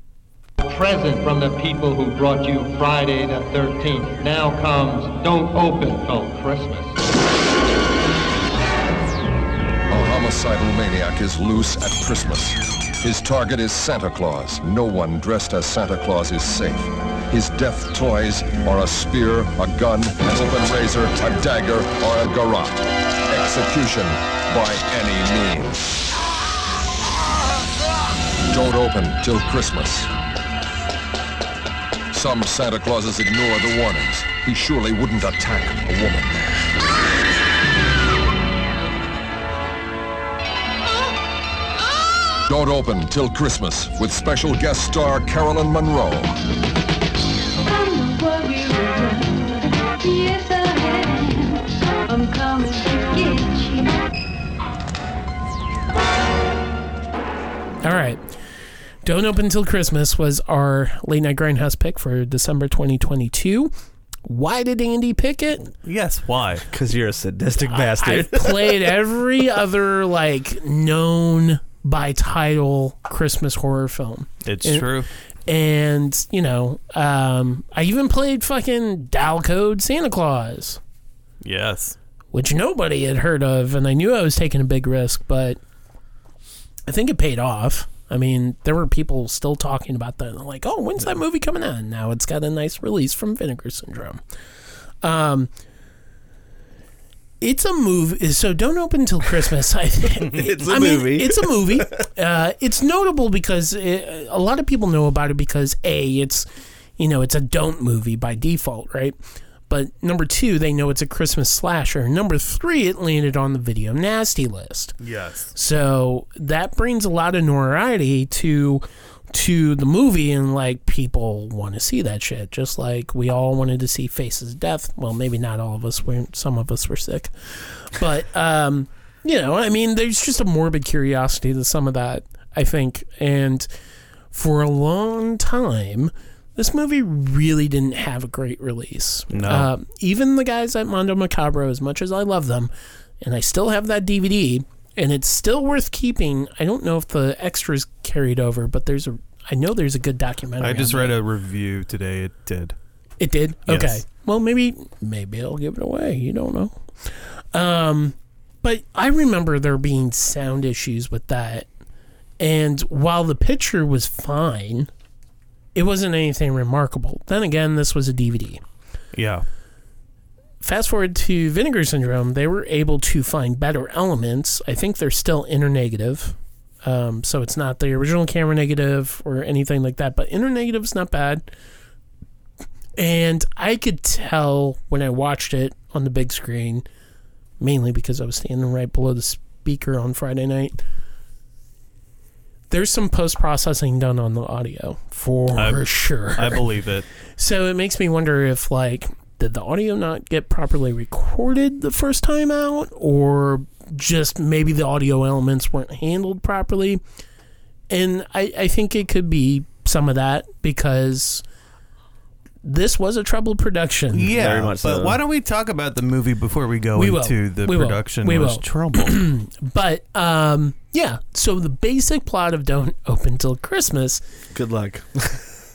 present from the people who brought you Friday the 13th. Now comes Don't Open Till Christmas. A homicidal maniac is loose at Christmas. His target is Santa Claus. No one dressed as Santa Claus is safe. His death toys are a spear, a gun, an open razor, a dagger, or a garrote. Execution by any means. Don't open till Christmas. Some Santa Clauses ignore the warnings. He surely wouldn't attack a woman. Don't open till Christmas with special guest star Carolyn Monroe. Yes, I am. I'm coming to get you. All right. Don't Open Till Christmas was our late night grindhouse pick for December 2022. Why did Andy pick it? Yes, why? Because you're a sadistic I bastard. played every other like known by title Christmas horror film. It's And- true. And you know, um, I even played fucking Dial Code Santa Claus, Yes. which nobody had heard of, and I knew I was taking a big risk, but I think it paid off. I mean, there were people still talking about that. and they're like, oh, when's that movie coming out? And now it's got a nice release from Vinegar Syndrome. Um, it's a movie. So don't open till Christmas. I, It's a a movie. it's a movie. Uh, it's notable because it, a lot of people know about it because a it's you know it's a don't movie by default, right? But number two, they know it's a Christmas slasher. Number three, it landed on the video nasty list. Yes. So that brings a lot of notoriety to to the movie and like people want to see that shit just like we all wanted to see faces of death well maybe not all of us were some of us were sick but um you know i mean there's just a morbid curiosity to some of that i think and for a long time this movie really didn't have a great release No. uh, even the guys at mondo macabro as much as i love them and i still have that dvd and it's still worth keeping. I don't know if the extras carried over, but there's a I know there's a good documentary. I just on read a review today. It did. that. it did. Yes. Okay. Well, maybe maybe I'll give it away. You don't know. Um, but I remember there being sound issues with that, and while the picture was fine, it wasn't anything remarkable. Then again, this was a DVD. Yeah. Fast forward to Vinegar Syndrome, they were able to find better elements. I think they're still internegative. Um, so it's not the original camera negative or anything like that, but internegative's not bad. And I could tell when I watched it on the big screen, mainly because I was standing right below the speaker on Friday night. There's some post processing done on the audio for I- sure. I believe it. So it makes me wonder if like did the audio not get properly recorded the first time out or just maybe the audio elements weren't handled properly. And I, I think it could be some of that because this was a troubled production. Yeah, but why don't we talk about the movie before we go We will. into the We will. production? We was will. trouble. But um, yeah, so the basic plot of Don't Open Till Christmas. Good luck.